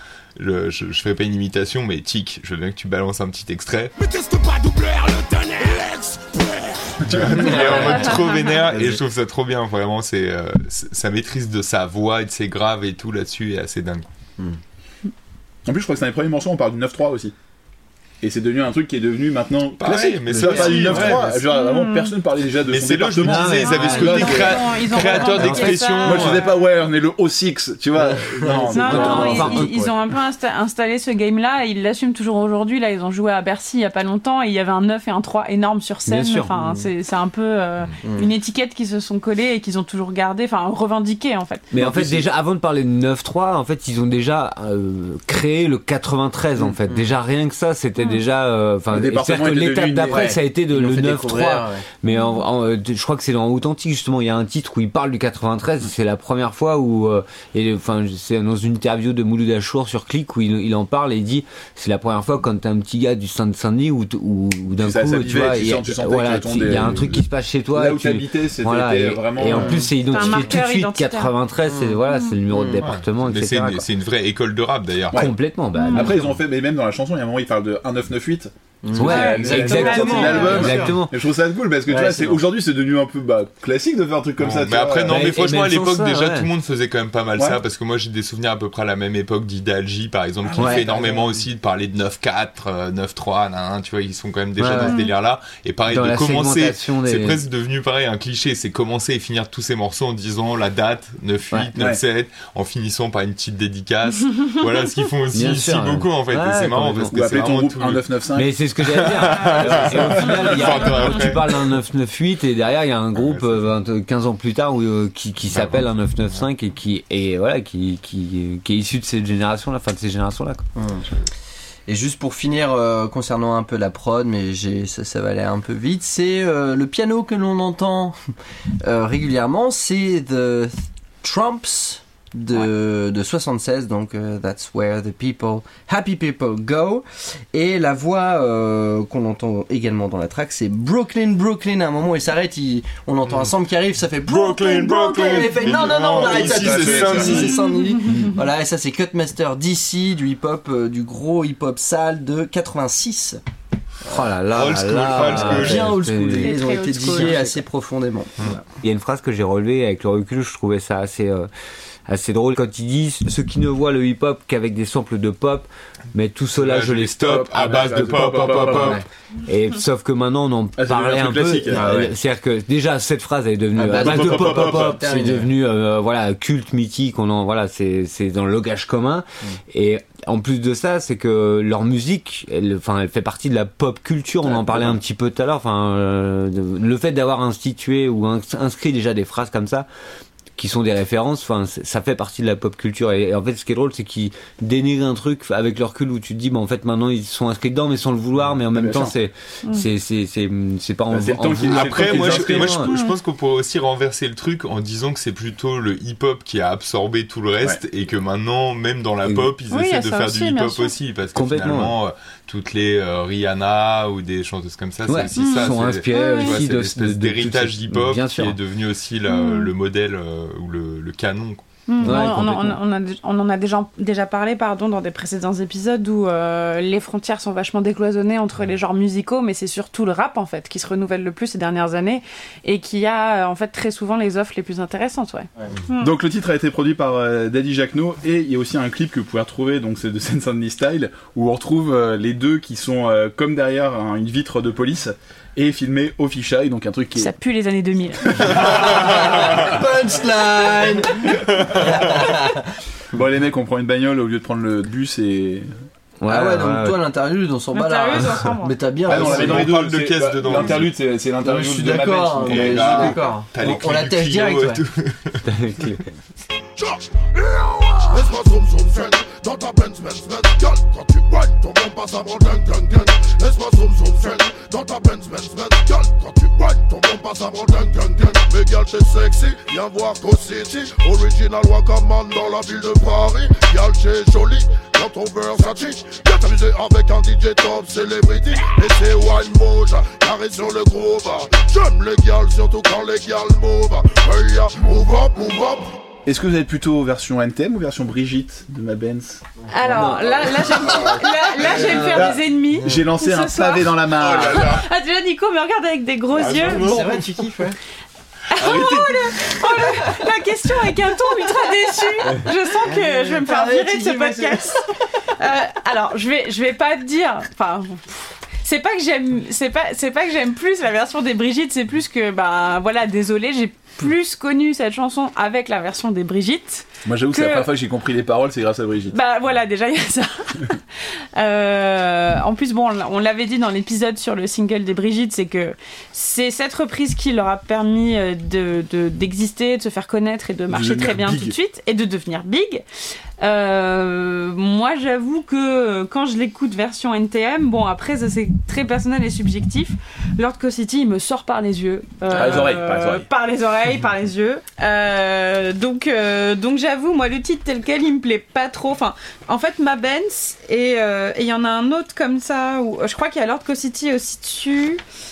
Le- je, je fais pas une imitation, mais Tic, je veux bien que tu balances un petit extrait. Mais pas doubler le. Tu vois, il est en mode trop vénère et je trouve ça trop bien, vraiment. C'est euh, sa maîtrise de sa voix et de ses graves et tout là-dessus est assez dingue. En plus, je crois que c'est un des premiers morceaux, on parle du 9-3 aussi. Et c'est devenu un truc qui est devenu maintenant Pareil, classique. mais vois, pas aussi, du 9-3. ouais, mais Genre, vraiment, Mm. personne parlait déjà de Mais son c'est département. disais, ils avaient ce côté créateur d'expression. Moi, je disais pas, ouais, on est le O6, tu vois. Non, Non, c'est ils, ont un peu insta- installé ce game-là et ils l'assument toujours aujourd'hui. Là, ils ont joué à Bercy il y a pas longtemps et il y avait un 9 et un 3 énormes sur scène. Bien sûr. Enfin, c'est c'est un peu euh, une étiquette qui se sont collés et qu'ils ont toujours gardé, enfin revendiqué en fait. Mais en fait, déjà, avant de parler de 9-3, en fait, ils ont déjà euh, créé le 93, en fait. Déjà, rien que ça, c'était Mm. Déjà, euh, enfin, l'étape d'après, ouais. ça a été de le fait 9-3. découvrir, ouais. Mais en, en, euh, je crois que c'est dans Authentique justement, il y a un titre où il parle du 93. C'est la première fois où, euh, et enfin, c'est dans une interview de Mouloud Achour sur Click où il, il en parle et il dit c'est la première fois quand t'es un petit gars du Saint-Denis où, où, où d'un coup ça tu vois, il y a, voilà, y un truc qui se passe chez toi. Là où tu- t'habitais, c'était voilà, et, vraiment, et en plus c'est identifié tout de suite identitaire. 93. C'est voilà, c'est le numéro de département, c'est etc. une, quoi. c'est une vraie école de rap d'ailleurs. Complètement. Bah, Après, ils ont fait, mais même dans la chanson, il y a un moment, ils parlent de 1998. Ouais, C'est la- exactement. Exactement. Et je trouve ça cool parce que tu Ouais, vois, c'est aujourd'hui, c'est devenu un peu bah, classique de faire un truc comme ça. mais après, non, mais franchement, à l'époque, déjà, ouais. tout le monde faisait quand même pas mal Ouais. ça, parce que moi, j'ai des souvenirs à peu près à la même époque d'Idalji, par exemple, qui Ouais. fait énormément aussi de parler de 9-4, euh, 9-3, nan, nan, tu vois, ils sont quand même déjà Ouais, dans ce ouais. délire-là. Et pareil, Dans de commencer, c'est presque devenu pareil, un cliché, c'est commencer et finir tous ces morceaux en disant la date, 9-8, Ouais. 9-7, en finissant par une petite dédicace. voilà ce qu'ils font aussi sûr, beaucoup, en fait. ouais. et c'est Ouais, marrant, parce que c'est vraiment tout. Le- 1995. Mais c'est ce que j'allais dire. et au final, il y a, tu parles d'un 998 et derrière il y a un groupe Ouais, c'est euh, 20 15 ans plus tard où, euh, qui, qui s'appelle un 995 et qui et voilà qui, qui, qui est issu de cette génération là, enfin de ces générations là. Et juste pour finir, euh, concernant un peu la prod, mais j'ai, ça, ça va aller un peu vite, c'est euh, le piano que l'on entend euh, régulièrement, c'est The Trumps de, de 76, donc euh, That's Where the People, Happy People Go. Et la voix euh, qu'on entend également dans la track, c'est Brooklyn, Brooklyn. À un moment, il s'arrête, il, on entend un sample qui arrive, ça fait Brooklyn, Brooklyn. Et il fait non, non, non, on arrête ça Ici, tout de c'est Saint-Denis. Voilà, et ça c'est Cutmaster DC, du hip-hop, euh, du gros hip-hop sale de 86. Oh là là, Old là school, là, old school. Bien old school. Ils ont été digés assez profondément. Il y a une phrase que j'ai relevée avec le recul, je trouvais ça assez euh, assez drôle quand il dit ceux qui ne voient le hip-hop qu'avec des samples de pop, mais tout cela je les stoppe à base de pop, pop, pop, pop. Et sauf que maintenant on en Ah, parlait un peu. Euh, Ah. C'est-à-dire que déjà cette phrase est devenue À base base de pop, pop pop. C'est devenu euh, voilà culte mythique. On en voilà c'est c'est dans le langage commun. Et en plus de ça, c'est que leur musique, elle, enfin, elle fait partie de la pop culture. On en parlait un petit peu tout à l'heure. Enfin, euh, le fait d'avoir institué ou ins- inscrit déjà des phrases comme ça qui sont des références, enfin, ça fait partie de la pop culture. Et, et en fait, ce qui est drôle, c'est qu'ils dénigrent un truc avec leur recul où tu te dis, bah, en fait, maintenant, ils sont inscrits dedans, mais sans le vouloir, mais en même bien temps, sûr. c'est, c'est, c'est, c'est, c'est pas en, Bah, en- Après, c'est moi, je, moi, je, pense qu'on pourrait aussi renverser le truc en disant que c'est plutôt le hip-hop qui a absorbé tout le reste et que maintenant, même dans la Et- pop, ils Oui, essaient de faire aussi, du hip-hop aussi parce que Complètement, finalement, euh, toutes les euh, Rihanna ou des chanteuses comme ça, Ouais, c'est aussi ça. sont c'est- inspirés aussi d'héritage Bien qui est devenu aussi la- Mm. le modèle euh, ou le, le canon. quoi. Ouais, on, on- complètement. on a, on en a déjà, déjà parlé pardon, dans des précédents épisodes où euh, les frontières sont vachement décloisonnées entre les genres musicaux, mais c'est surtout le rap en fait qui se renouvelle le plus ces dernières années et qui a euh, en fait très souvent les offres les plus intéressantes. Ouais. Donc le titre a été produit par euh, Daddy Jacquenot et il y a aussi un clip que vous pouvez retrouver, donc c'est de Sense Andy Style, où on retrouve euh, les deux qui sont comme derrière un- une vitre de police et filmé au fisheye, donc un truc qui est... Ça pue les années 2000. Punchline Bon les mecs on prend une bagnole au lieu de prendre le bus et... Ah ouais, donc toi, l'interlude, on s'en bat là. On bat. Mais t'as bien Ah non, raison. mais dans les on deux, parle de c'est- caisse dedans. L'interlude c'est l'interlude je suis d'accord. T'as les On, on clés la du tèche Clio direct, tout. Laisse-moi zoom zoom zen Dans ta Benz Benz Benz. Gueule quand tu whines Ton bon passe avant gang gang gang. Laisse-moi zoom zoom zen Dans ta Benz Benz Benz. Gueule quand tu whines Ton bon passe avant gang gang gang. Mais gueule t'es sexy. Viens voir Go City. Original Wakaman dans la ville de Paris. Gueule t'es jolie dans ton Versace Viens t'amuser avec un DJ top celebrity. Et c'est wine mode Carré sur le groove J'aime les gals surtout quand les gals move. Hey ya move up move up Est-ce que vous êtes plutôt version NTM ou version Brigitte de ma Benz Alors là, là, j'aime- là, faire des ennemis. J'ai lancé un soir. pavé dans la mare Ah déjà Nico me regarde avec des gros yeux. C'est vrai, tu kiffes, ouais. La question avec un ton ultra déçu. Je sens que je vais me faire virer de ce podcast. Euh, alors, je vais, je vais pas te dire. Enfin. C'est pas que j'aime, c'est pas, c'est pas que j'aime plus la version des Brigitte, c'est plus que, ben voilà, désolé, j'ai plus connu cette chanson avec la version des Brigitte. Moi, j'avoue que, c'est la première fois que j'ai compris les paroles, c'est grâce à Brigitte. Bah voilà, déjà il y a ça. Euh, en plus, bon, on l'avait dit dans l'épisode sur le single des Brigitte, c'est que c'est cette reprise qui leur a permis euh, de de- d'exister, de, se faire connaître et de marcher très bien big. tout de suite et de devenir big. Euh, moi, j'avoue que euh, quand je l'écoute version NTM, bon après ça c'est très personnel et subjectif. Lord City, il me sort par les yeux, Euh, Par les oreilles, par les oreilles. par les oreilles, par les yeux. Euh, donc, donc j'avoue, moi, le titre tel quel, il me plaît pas trop. Enfin, en fait, ma Benz et il y en a un autre comme ça où je crois qu'il y a Lord City aussi dessus.